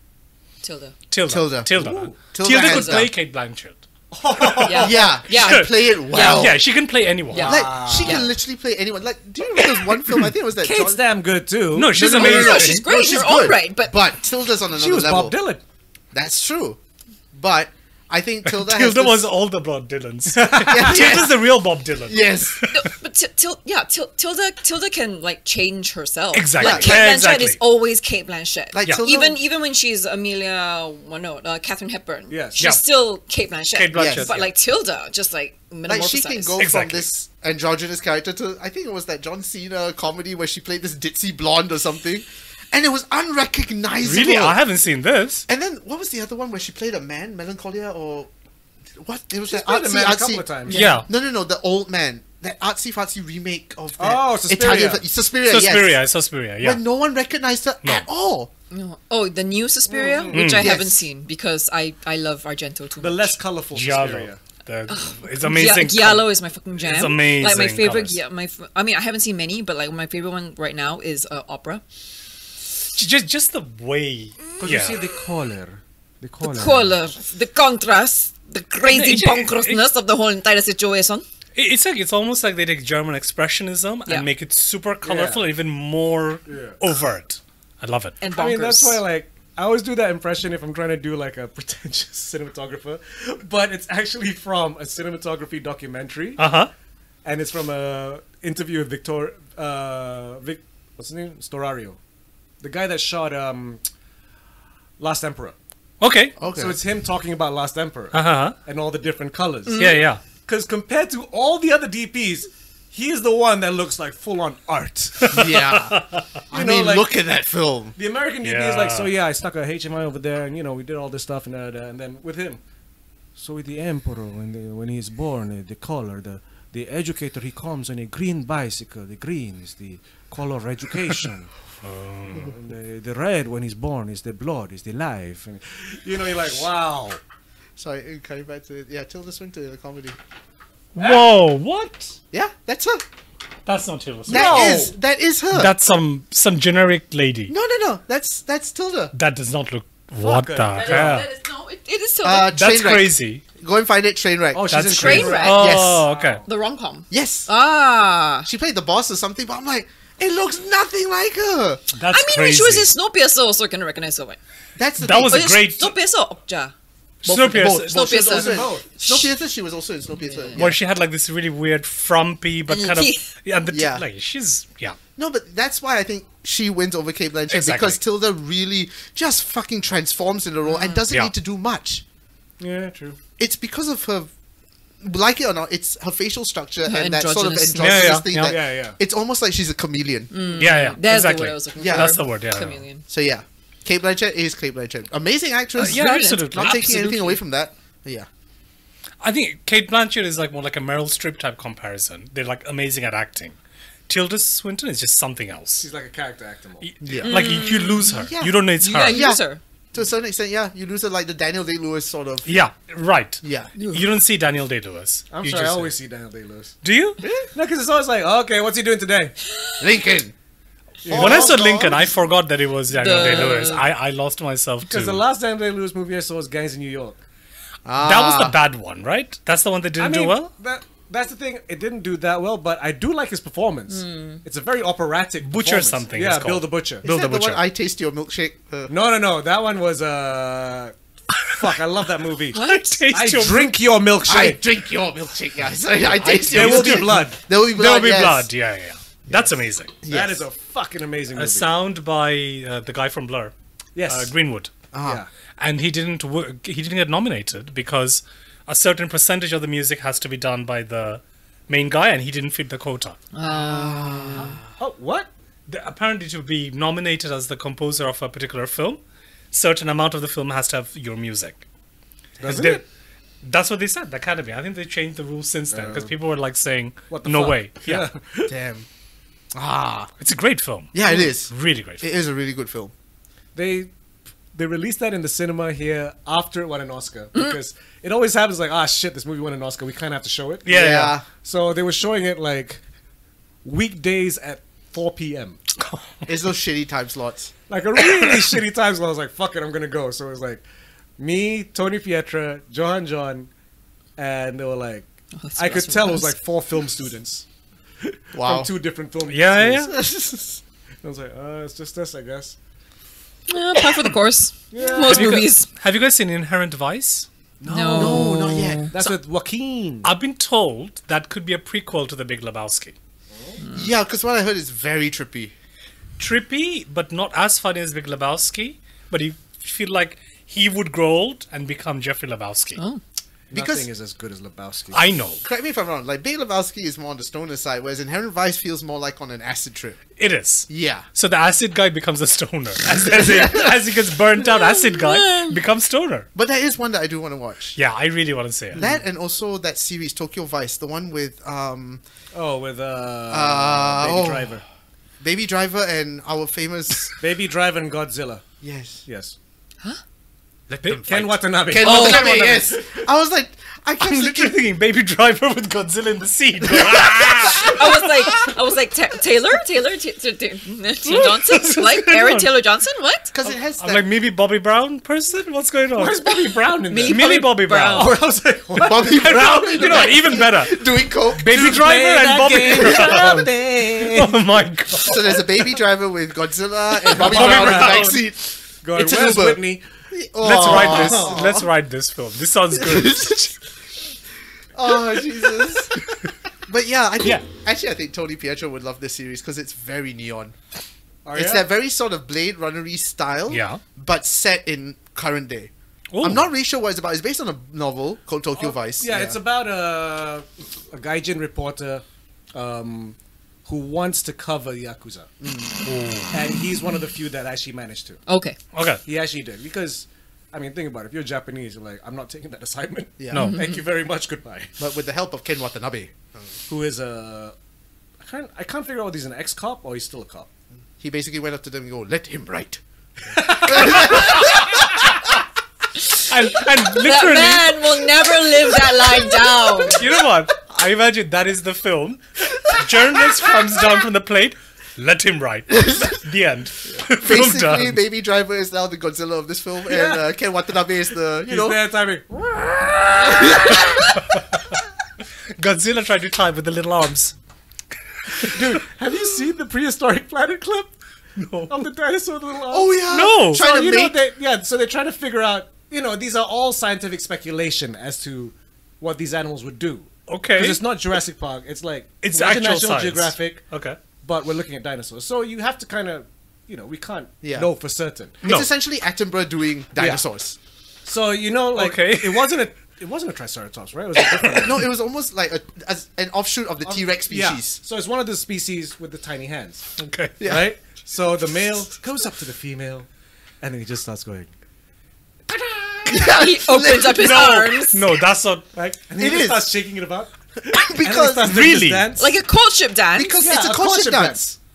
Tilda. Tilda. Tilda. Tilda. Ooh. Tilda Tilda, hands could down. play Kate Blanchett. Yeah. Oh, Yeah, yeah, Yeah. play it well. Yeah, she can play anyone. Yeah. Ah, Like she can Yeah. literally play anyone. Like, do you remember there's one film? I think it was that. Oh, Kate's damn good too. No, she's No, no, no, no, amazing. no, she's great in her own right, but but Tilda's on another she was level. Bob Dylan. That's true, but I think Tilda. has Tilda this- was all the Bob Dylans. Yeah, Tilda's the real Bob Dylan. Yes, No, but Til- Til- yeah, Til- Tilda Tilda can like change herself. Exactly. Like, Kate Blanchett Exactly. is always Kate Blanchett. like Yeah. Tilda. even even when she's Amelia, well, no, uh, Catherine Hepburn. Yes. she's Yeah. still Kate Blanchett. Kate Blanchett, But yeah. like Tilda, just like like she can metamorphosized. go from Exactly. this androgynous character to I think it was that John Cena comedy where she played this ditzy blonde or something, and it was unrecognizable. Really, I haven't seen this. And then what was the other one where she played a man, Melancholia or what? It was that played a artsy, man a artsy. couple of times. Yeah. No, no, no, the old man. That artsy fartsy remake of that Oh, Suspiria. Italian Suspiria. Suspiria, Yes. Suspiria. Yeah. When no one recognized her No. at all. No. Oh, the new Suspiria, Mm. which I Yes. haven't seen because I I love Argento too. The much. less colorful Giallo. Suspiria. The, it's Gia- amazing. Giallo is my fucking jam. It's amazing Like my favorite. colours. Gia- my f- I mean, I haven't seen many, but like my favorite one right now is uh, opera. just just the way. Because you see the color. The color. Color, the contrast, the crazy it- bonkersness of the whole entire situation. It- It's like it's almost like they take German expressionism Yeah. and make it super colorful, and even more overt. I love it. and bonkers. I mean, that's why like I always do that impression if I'm trying to do like a Ah. pretentious cinematographer, but it's actually from a cinematography documentary. Uh huh. and it's from a interview with Victor, uh, Vic, what's his name, Storario, the guy that shot um, Last Emperor. Okay. Okay. So it's him talking about Last Emperor Uh-huh. and all the different colors. Mm-hmm. Yeah, yeah. Because compared to all the other DPs, he is the one that looks like full on art. yeah. I You know, mean, like- look at that film. The American DP is like, Yeah. so yeah, I stuck a HMI over there, and you know, we did all this stuff, and da, da, da." and then with him, so with the emperor, when the, when he's born, uh, the color, the the educator, he comes on a green bicycle. The green is the color of education. Oh. And the, the red when he's born is the blood, is the life. And, you know, you're like, wow. Sorry, uh, coming back to yeah, Tilda Swinton in the comedy. Whoa, what? Yeah, that's her. That's not Taylor Swift. That No. is- that is her. That's some some generic lady. no, no, no. That's that's Tilda. That does not look. What Fucker. the That That is, hell? that is, no, it, it is so. Uh, That's Trainwreck. crazy. Go and find it. Trainwreck. Oh, she's That's in crazy. train Trainwreck. Oh, okay. the rom com. yes. Uh, Ah. she played the boss or something, but I'm like, it looks nothing like her. That's I mean, when crazy. she was in Snowpiercer, also can recognize her. Right? That's the That thing. was But a it's great- Snowpiercer, or Okja. Snowpiercer. Snowpiercer. She was also in- Snowpiercer. Snowpiercer. She was also in Snowpiercer. yeah. Where she had like this really weird frumpy, but And kind of teeth. yeah, and the teeth, Yeah. like she's yeah. No, but that's why I think she wins over Kate Blanchett Exactly. because Tilda really just fucking transforms in the role and doesn't Yeah. need to do much. Yeah, true. It's because of her, like it or not, it's her facial structure Her and that sort of androgynous- androgynous Yeah, yeah, thing. yeah, that- yeah, yeah. It's almost like she's a chameleon. Mm. Yeah, yeah. There's exactly. the word I was looking Yeah, for. that's the word, yeah, yeah. Chameleon. So yeah, Kate Blanchett is Kate Blanchett. Amazing actress. Uh, yeah, brilliant. absolutely. Not taking absolutely. anything away from that. But yeah. I think Kate Blanchett is like more like a Meryl Streep type comparison. They're like amazing at acting. Tilda Swinton is just something else. She's like a character actor. More. Y- Yeah. Like you, you lose her. Yeah. You don't know it's You her. gotta Yeah. Yeah. use her. To a certain extent, yeah, you lose it like the Daniel Day Lewis sort of. right. Yeah. You don't see Daniel Day Lewis. I'm you sorry, I just- always see Daniel Day Lewis. Do you? No, because it's always like, okay, what's he doing today? Lincoln. When I saw Oh, Lincoln, I forgot that it was Daniel The- Day Lewis. I, I lost myself too. Because the last Daniel Day Lewis movie I saw was Gangs in New York. that was the bad one, right? That's the one that I didn't mean, do well. That, that's the thing. It didn't do that well, but I do like his performance. It's a very operatic Butcher performance. something Yeah, it's Bill called. the Butcher. Bill Is the that the one Butcher. I taste your milkshake? Uh, No, no, no. That one was. uh Fuck! I love that movie. I taste I your- drink your I milkshake. drink your milkshake, guys. I, I taste there your will be milkshake. blood. There will be blood. There will be yes. blood. Yeah, yeah. yeah. That's amazing. That is a fucking amazing movie. A sound by uh, the guy from Blur, yes. Uh-huh. uh, Greenwood. Yeah. and he didn't work, he didn't get nominated because a certain percentage of the music has to be done by the main guy and he didn't fit the quota Uh, Oh, what? The- apparently to be nominated as the composer of a particular film certain amount of the film has to have your music Does They- it? that's what they said the academy i think they changed the rules since then because people were like saying Oh. What the no fuck?" way yeah. Damn. Ah. it's a great film Yeah, it is. really great film. It is a really good film. They they released that in the cinema here after it won an Oscar because it always happens like ah shit this movie won an Oscar we kind of have to show it yeah, yeah. so they were showing it like weekdays at 4 p.m. It's those shitty time slots. like a really shitty time slot. I was like, fuck it, I'm gonna go. So it was like me, Tony Pietra, Johan John, and they were like, that's- I could that's tell it was nice. like four film students Wow. from two different film. Yeah, yeah, schools. And I was like, uh, it's just this, I guess. Yeah, part for the course. Most Have you gu- movies. have you guys seen inherent vice No. no, not yet. That's with Joaquin. i've been told that could be a prequel to the big lebowski Yeah, because what I heard is very trippy. trippy, but not as funny as Big Lebowski. But you feel like he would grow old and become Jeffrey Lebowski. Oh. because- Nothing is as good as Lebowski. I know Correct me if I'm wrong. Like Big Lebowski is more on the stoner side, whereas Inherent Vice feels more like on an acid trip. it is. Yeah. So the acid guy becomes a stoner as, as, he, as he gets burnt out. Acid guy becomes stoner. But there is one that I do want to watch. Yeah, I really want to say it. That and also that series Tokyo Vice, the one with um, oh, with uh, Uh, Baby oh. Driver, Baby Driver and our famous Baby Driver and Godzilla. yes. Yes, Let them Ken fight. Watanabe. Ken Oh, Watanabe, Ken Watanabe. yes. I was like, I I'm can't. literally thinking Baby Driver with Godzilla in the seat. I was like, I was like, Ta- Taylor, Taylor, Ta- Ta- Ta- Hmm. Johnson, like Aaron Taylor Johnson. What? Because it has I'm that. like maybe Bobby Brown person. What's going on? Where's Bobby Brown in Me- there? Millie Bobby Brown. Oh, I was like, what? Bobby Brown you know, what, even better. doing coke. Baby Driver and Bobby. Brown. Brown. Oh my god. So there's a baby driver with Godzilla and Bobby, Bobby Brown, Brown. in the backseat. Oh. God, It's an where's Uber. Whitney? Let's Aw. write Oh. this. Let's write this film. This sounds good. Oh Jesus! But yeah, I think Yeah. actually I think Tony Pietro would love this series because it's very neon. It's Oh, yeah? that very sort of Blade Runnery style, Yeah. but set in current day. Ooh. I'm not really sure what it's about. It's based on a novel called Tokyo Vice. Yeah, it's about a a gaijin reporter um, who wants to cover yakuza, and he's one of the few that actually managed to. Okay. Okay. He actually did because, I mean, think about it. If you're Japanese, you're like, I'm not taking that assignment. Yeah. No. thank you very much. Goodbye. but with the help of Ken Watanabe, Who is a? I can't. I can't figure out whether he's an ex cop or he's still a cop. he basically went up to them and go, "Let him write." And, and literally, That man will never live that line down. you know what? I imagine that is the film. Journalist comes down from the plate. Let him write. the end. film Basically, done. Baby Driver is now the Godzilla of this film, and uh, Ken Watanabe is the you He's know there timing. Godzilla tried to climb with the little arms. Dude, have you seen the prehistoric planet clip? No. Of the dinosaur with the little arms? oh yeah No. So trying to you make know, they, yeah. So they're trying to figure out. You know, these are all scientific speculation as to what these animals would do. Okay. Because it's not Jurassic Park. It's like It's watching actual National science. Geographic, Okay. but we're looking at dinosaurs. So you have to kind of, you know, we can't Yeah. know for certain. it's No. essentially Attenborough doing dinosaurs. So you know, like Okay. it wasn't a it wasn't a Triceratops, right? It was a different No, it was almost like a, as an offshoot of the T Rex Yeah. species. So it's one of the species with the tiny hands. Okay. Yeah. Right? So the male goes up to the female and then he just starts going He opens up his arms No, that's not. like and he It just is. starts shaking it about. and then he because starts doing this Really? dance. like a courtship dance. because Yeah, it's a a caution courtship dance. dance.